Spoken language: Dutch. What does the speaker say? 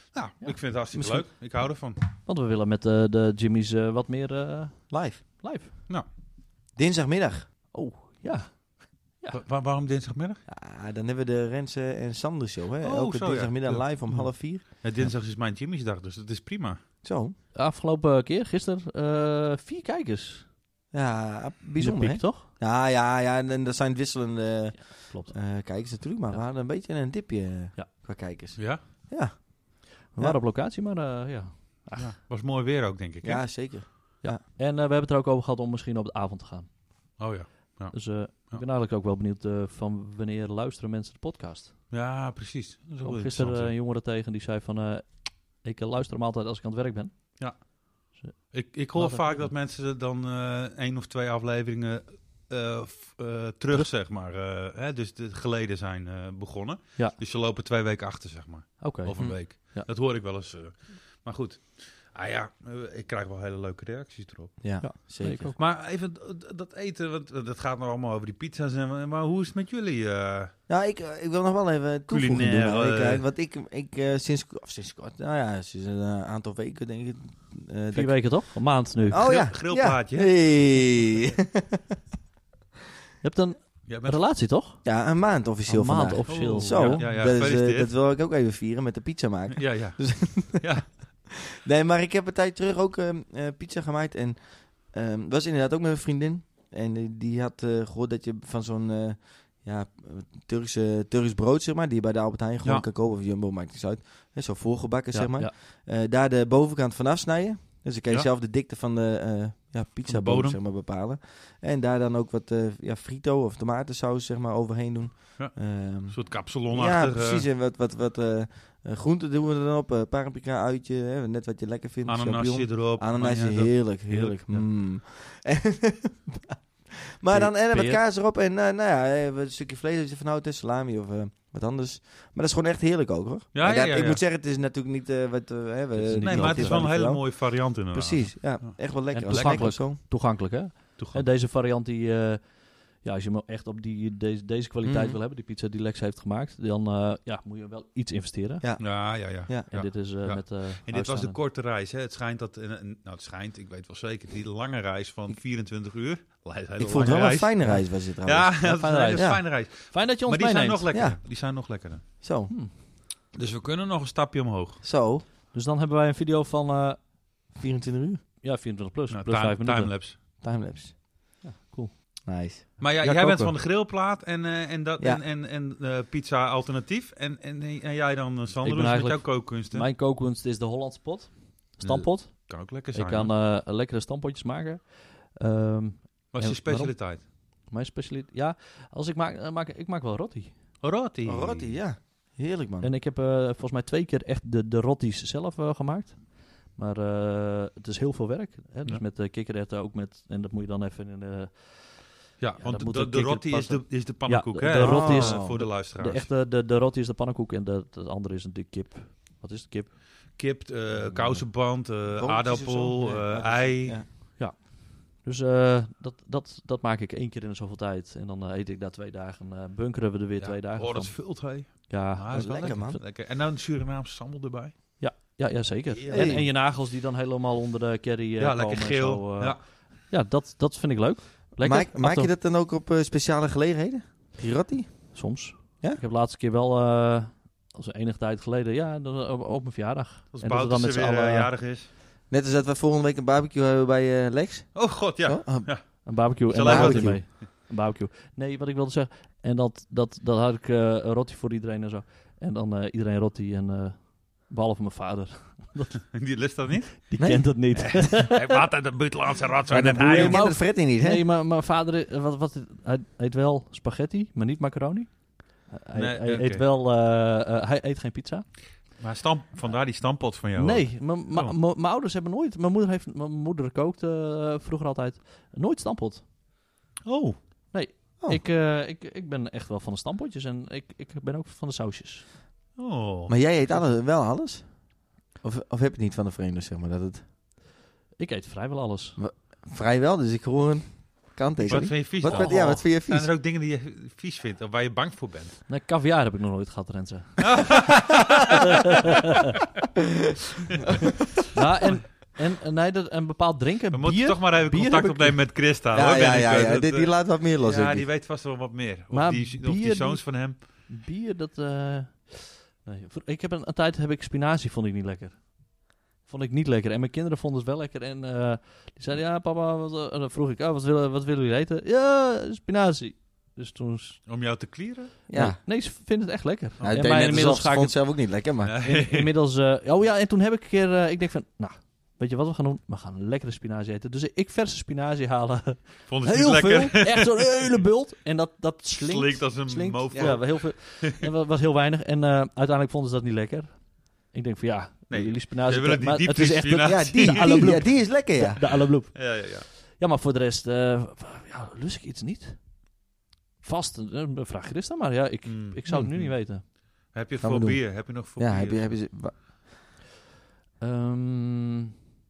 Nou, ik vind het hartstikke Misschien- leuk. Ik hou ervan. Want we willen met eh, de Jimmy's eh, wat meer eh, Live. live. Dinsdagmiddag. Oh, ja. Ja. Wa- wa- waarom dinsdagmiddag? Ja, Ah, dan hebben we de Rensen en Sander show. Hè? Oh, Elke zo, ja. dinsdagmiddag Ja. live om half vier. Ja, dinsdag is mijn Jimmy's dag, dus dat is prima. Zo. De afgelopen keer, gisteren, eh, vier kijkers. Ja, In bijzonder de hè? piek, toch? Ja, ja, ja. En, en dat zijn wisselende Klopt. eh, kijkers natuurlijk. Maar Ja. we hadden een beetje een dipje eh, Ja. qua kijkers. Ja? Ja. We waren op locatie, maar eh, ja. Was mooi weer ook, denk ik. hè? Ja, zeker. En eh, we hebben het er ook over gehad om misschien op de avond te gaan. Oh ja. Dus eh, ik ben eigenlijk ook wel benieuwd eh, van wanneer luisteren mensen de podcast. Ja, precies. Dat is Ik ook wel kwam gisteren eh, interessant, een hè. jongere tegen die zei van... eh, ik eh, luister hem altijd als ik aan het werk ben. ik, ik hoor Laten we- vaak dat mensen er dan eh, één of twee afleveringen eh, f- eh, terug, zeg maar. eh, hè, dus de geleden zijn eh, begonnen. Ja. Dus ze lopen twee weken achter, zeg maar. Oké. Of een Hm. week. Ja. Dat hoor ik wel eens. eh. Maar goed. Ah ja, eh, ik krijg wel hele leuke reacties erop. Ja, Ja, zeker. ik ook. Maar even d- dat eten, want eh, dat gaat nou allemaal over die pizza's. En, maar hoe is het met jullie? eh? Nou, ik, eh, ik wil nog wel even toevoeging Culinair, doen. Nou, ik, eh. eh, want ik, ik eh, sinds, of sinds kort, nou ja, sinds een eh, aantal weken denk ik. eh, dat Vier ik- weken toch? Een maand nu. Oh ja. Grill- grillplaatje. Ja. Hey. Je hebt een Jij bent- relatie toch? ja, een maand officieel een maand vandaag. officieel. Oh, Zo, Ja, ja, ja, dat, is, eh, gefeliciteerd. dat wil ik ook even vieren met de pizza maken. ja, ja. ja. Nee, maar ik heb een tijd terug ook ehm, eh, pizza gemaakt. En ehm, was inderdaad ook met een vriendin. En eh, die had eh, gehoord dat je van zo'n eh, ja, eh, Turkse, Turks brood, zeg maar, die je bij de Albert Heijn gewoon Ja. kan kopen. Of Jumbo, maakt niks uit. Hè, Zo voorgebakken, Ja, zeg maar. ja. Eh, daar de bovenkant van afsnijden. Dus dan kan je Ja. zelf de dikte van de eh ja, pizza bodem. zeg maar, bepalen. En daar dan ook wat eh, ja, frito of tomatensaus zeg maar, overheen doen. Ja. Ehm, Een soort eh, ja, kapsalonachtig. precies. En wat, wat, wat eh, eh, groenten doen we er dan op. eh paprika, uitje, hè, net wat je lekker vindt. champignon. ananasje erop. Ananasje, Maar ja, dat- heerlijk, heerlijk, heerlijk. ja. mm. maar dan en wat Peer. kaas erop en eh, nou ja, eh, een stukje vlees als je van houdt, eh, salami of eh, wat anders. Maar dat is gewoon echt heerlijk ook hoor. Ja, ja, En dat- ja, Ik ja. moet zeggen, het is natuurlijk niet eh, wat eh, we hebben. Het is niet Nee, maar het is wel een hele mooie variant inderdaad. Precies, ja, Ja. echt wel lekker. En Als snack of toegankelijk. zo. Toegankelijk hè? En Toegang- deze variant die... eh, ja, als je hem echt op die, deze, deze kwaliteit Mhm. wil hebben, die pizza die Lex heeft gemaakt, dan eh, ja, moet je wel iets investeren. Ja, ja, ja. Ja. En dit is eh, ja. met... eh, En dit was de uitstaande. korte reis. Hè. Het schijnt dat, en, en- nou het schijnt, ik weet wel zeker, die lange reis van 24 uur. Hele Ik vond het lange wel een reis. fijne reis was dit Ja, dat trouwens. is een fijne hele reis. fijne reis. Fijn dat je ons Maar die zijn meeneemt. nog lekkerder. Die zijn nog lekkerder. Zo, Dus we kunnen nog een stapje omhoog. zo, Dus dan hebben wij een video van eh, 24 uur, ja, 24 plus, Nou, Dus plus time- 5 minuten. timelapse. timelapse. Ja, cool. Nice. Maar ja, Ja, jij koken. bent van de grillplaat en, eh, en, dat, Ja. en, en, en eh, pizza alternatief. En, en, en jij dan, eh, Sander, Ik ben hoe is het met jouw eigenlijk- kookkunsten? Mijn kookkunst is de Hollandse pot. Stampot. Kan ook lekker Ik zijn. kan eh, lekkere stampotjes maken. Ehm, Wat is je en waarom? specialiteit? mijn specialiteit... Ja, als ik, maak, eh, maak, ik maak wel rotti. Roti. Rotti, ja. Heerlijk man. En ik heb eh, volgens mij twee keer echt de, de rotties zelf eh, gemaakt. Maar eh, het is heel veel werk. Hè? Dus Ja. met de kikkererwten ook met... En dat moet je dan even in de... Ja, Ja, dat want moet de, een de kikker rotti is de, passen. is de pannenkoek, Ja, hè? Oh. de- de rotti is- voor de De, luisteraars. echte, de, de roti is de pannenkoek en de, het andere is een dik kip. Wat is de kip? Kip, Mm. eh kousenband, eh, aardappel, eh, ei. Ja. Dus eh, dat, dat, dat maak ik één keer in de zoveel tijd. En dan eh, eet ik daar twee dagen. eh, bunkeren we er weer Ja. twee dagen Oh, van. dat vult, hé. Ja, Ah, dat is wel lekker, man. Lekker. En nou een Surinaamse sambal erbij. ja, ja, zeker. Heerlijk. En, en je nagels die dan helemaal onder de curry eh, ja, komen. lekker en geel. zo, eh. ja. Ja, dat, dat vind ik leuk. Lekker. Maak, maak Achter- je dat dan ook op eh, speciale gelegenheden? Pirotti? Soms. Ja? Ik heb de laatste keer wel, eh als een enige tijd geleden, ja, dan eh, op, op mijn verjaardag. Als En dat we Bouters dan er met weer z'n allen- eh, jarig is. Net als dat we volgende week een barbecue hebben bij eh, Lex. Oh god, ja. Oh, ah, Een barbecue en Zal even een wat rotti doen. mee. Een barbecue. Nee, wat ik wilde zeggen. En dat, dat, dat had ik eh een rotti voor iedereen en zo. En dan eh, iedereen rotti en eh, behalve mijn vader. Die lust dat niet. Die Nee. kent dat niet. Hij maakt uit de buitenlandse rat zo maar net dat boeien hij. maar kent ook- het Freddy niet, hè? nee, maar mijn vader, eh, wat, wat, hij eet wel spaghetti, maar niet macaroni. Hij, Nee, hij oké. eet wel, eh, eh, hij eet geen pizza. Maar stamp, vandaar die stamppot van jou. Nee, mijn ma- Oh. ma- mijn ouders hebben nooit. Mijn moeder, heeft, mijn moeder kookt eh, vroeger altijd. Nooit stampot. Oh, Oh. Ik, eh, ik, ik ben echt wel van de stampotjes en ik, ik ben ook van de sausjes. oh. Maar jij eet alles, wel alles? Of, of heb je het niet van de vreemde, zeg maar? Dat het Ik eet vrijwel alles. vrijwel, dus ik hoor een wat kanttekening. vind je vies Oh. Wat, dan? wat- ja, wat vind je Zijn vies? er ook dingen die je vies vindt of waar je bang voor bent? Nee, caviar heb ik nog nooit gehad, Renze. nou, en, en nee, dat, een bepaald drinken, We bier... moeten toch maar even bier contact heb ik- opnemen met Christa. Ja, hoor, ja, Benny. ja, ja. Dat, Dit, die eh, laat wat meer los. ja, denk die ik. weet vast wel wat meer. Of, Maar die, of die bier- zoons van hem. Bier, dat... eh, nee, voor- ik heb een, een tijd heb ik spinazie, vond ik niet lekker. Vond ik niet lekker. En mijn kinderen vonden het wel lekker. En eh, die zeiden, ja papa, wat, eh, en dan vroeg ik, oh, wat, willen, wat willen jullie eten? Ja, spinazie. Dus toen... s- Om jou te clearen? Ja. Nee, nee, ze vinden het echt lekker. Nou, ik En deed maar net alsof inmiddels ze ga ik vond het- zelf ook niet lekker, maar... Nee. In- inmiddels, eh, oh ja, en toen heb ik een keer, eh, ik denk van, nou, weet je wat we gaan doen? We gaan lekkere spinazie eten. Dus ik verse spinazie halen. Vond het Heel niet veel, lekker. echt zo'n hele bult. En dat, dat slinkt. Slinkt als een slinkt. mofo. Ja, wel heel veel. En dat was heel weinig. En eh, uiteindelijk vonden ze dat niet lekker. Ik denk van, ja, Nee, jullie ze spinazie. willen die maar het diepvries is echt de, spinazie. Ja, die, Ja, die, bloem. ja, die is lekker, ja. de à la bloep. Ja, ja, ja. Ja, maar voor de rest, eh, ja, lust ik iets niet? Vast, eh, vraag Chris dan maar. Ja, ik, Mm. ik zou het nu Mm. niet weten. Heb je Gaan voor we doen. bier? Heb je nog voor Ja, bier? heb je, heb je, wa- Ehm,